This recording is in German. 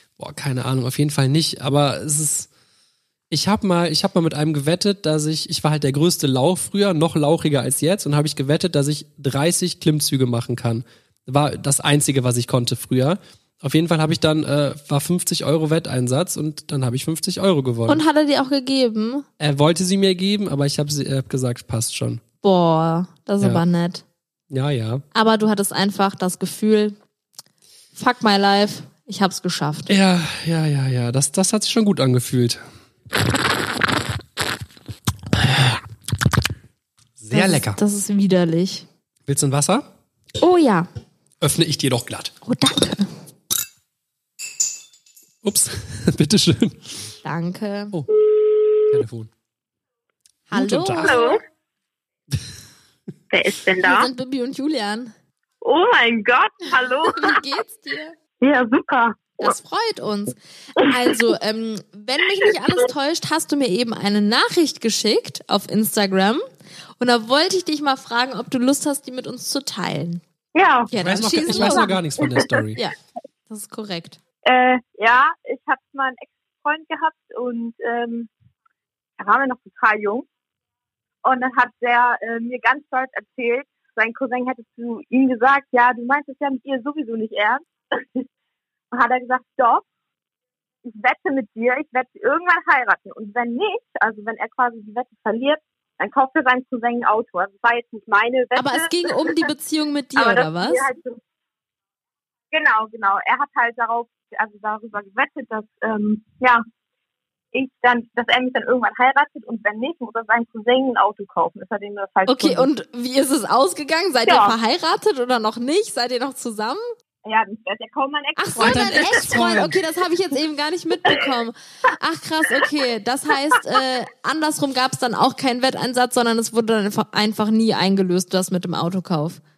Boah, keine Ahnung, auf jeden Fall nicht. Aber es ist. Ich habe mal, ich hab mal mit einem gewettet, dass ich, ich war halt der größte Lauch früher, noch lauchiger als jetzt, und habe ich gewettet, dass ich 30 Klimmzüge machen kann. War das Einzige, was ich konnte früher. Auf jeden Fall habe ich dann, äh, war 50 Euro Wetteinsatz und dann habe ich 50 Euro gewonnen. Und hat er dir auch gegeben? er wollte sie mir geben, aber ich habe hab gesagt, passt schon. Boah, das ist Ja. aber nett. Ja, ja. Aber du hattest einfach das Gefühl, fuck my life, ich hab's geschafft. Ja, ja, ja, ja. Das, das hat sich schon gut angefühlt. Sehr das lecker. Ist, das ist widerlich. Willst du ein Wasser? Oh ja. öffne ich dir doch glatt. Oh, danke. Ups, bitteschön. Danke. Oh. Telefon. Hallo. Guten Tag. Hallo? Wer ist denn Hier da? sind Bibi und Julian. Oh mein Gott, hallo? Wie geht's dir? Ja, super. Das freut uns. Also, ähm, wenn mich nicht alles täuscht, hast du mir eben eine Nachricht geschickt auf Instagram. Und da wollte ich dich mal fragen, ob du Lust hast, die mit uns zu teilen. Ja, Ja, Ich dann weiß, noch, schieß ich weiß los. noch gar nichts von der Story. Ja, das ist korrekt. äh, ja, ich habe mal einen Ex-Freund gehabt und ähm, da waren wir noch total jung. Und dann hat der äh, mir ganz stolz erzählt, sein Cousin hätte zu ihm gesagt, ja, du meinst es ja mit ihr sowieso nicht ernst. und hat er gesagt, doch, ich wette mit dir, ich werde sie irgendwann heiraten. Und wenn nicht, also wenn er quasi die Wette verliert, dann kauft er seinem Cousin ein Auto. Also das war jetzt nicht meine Wette. Aber es ging um die Beziehung mit dir, Aber das oder was? ist mir halt so- genau, genau. Er hat halt darauf, also darüber gewettet, dass ähm, ja ich dann, dass er mich dann irgendwann heiratet und wenn nicht, muss er seinen Cousin ein Auto kaufen. Ist er dem das halt Okay, schuldig. und wie ist es ausgegangen? Seid Ja. ihr verheiratet oder noch nicht? Seid ihr noch zusammen? ja, das ist ja kaum mein Ach so, Ex-Freund. Freund, dein dein Ex-Freund. Ex-Freund. Okay, das habe ich jetzt eben gar nicht mitbekommen. Ach krass, okay. Das heißt, äh, andersrum gab es dann auch keinen Wetteinsatz, sondern es wurde dann einfach- einfach nie eingelöst, das mit dem Autokauf.